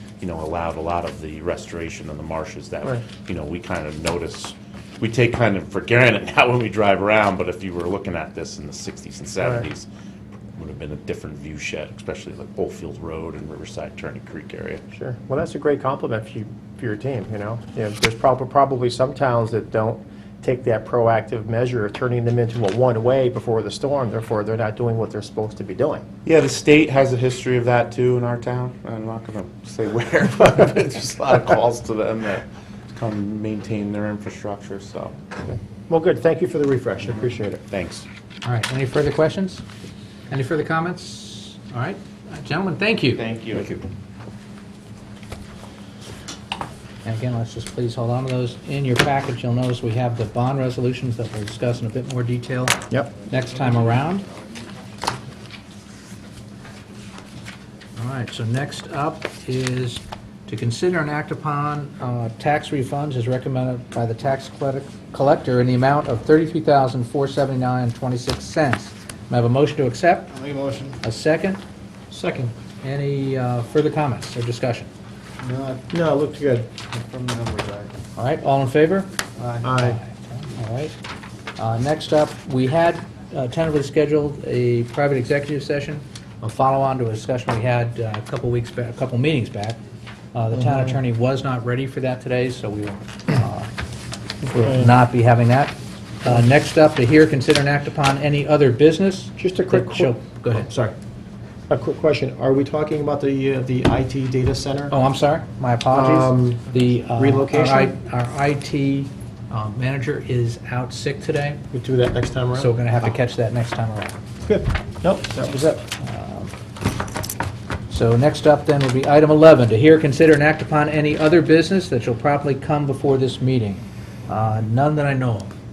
you know, allowed a lot of the restoration of the marshes that, Right. you know, we kind of notice, we take kind of for granted now when we drive around, but if you were looking at this in the 60s and 70s, would have been a different view shed, especially like Oldfield Road and Riverside Turning Creek area. Sure. Well, that's a great compliment for you, for your team, you know? You know, there's probably, probably some towns that don't take that proactive measure of turning them into a one-way before the storm, therefore they're not doing what they're supposed to be doing. Yeah, the state has a history of that too in our town. I'm not going to say where, but it's just a lot of calls to them that come maintain their infrastructure, so, Well, good. Thank you for the refresh. I appreciate it. thanks. All right, any further questions? Any further comments? All right, uh, gentlemen, thank you. Thank you. Thank you. And again, let's just please hold on to those. In your package, you'll notice we have the bond resolutions that we'll discuss in a bit more detail Yep. next time around. All right, so next up is to consider and act upon uh, tax refunds as recommended by the tax collect- collector in the amount of $33,479.26. May I have a motion to accept? Make a motion. A second? Second. Any uh, further comments or discussion? No, No, it looked good. from the numbers, aye. All right, all in favor? Aye. Aye. All right. Uh, Next up, we had uh, tentatively scheduled a private executive session, a follow-on to a discussion we had uh, a couple weeks, back, a couple meetings back. Uh, The Mm-hmm. town attorney was not ready for that today, so we will uh, will not be having that. Uh, Next up, to hear, consider, and act upon any other business. Just a quick that shall- qu- Go ahead. Sorry. A quick question. Are we talking about the, uh, the IT data center? Oh, I'm sorry, my apologies. Um, The uh, relocation? our I- Our IT uh, manager is out sick today, We do that next time around? so we're going to have to catch that next time around. Good. Nope, that was it. So next up then would be item 11, to hear, consider, and act upon any other business that shall properly come before this meeting. Uh, None that I know of.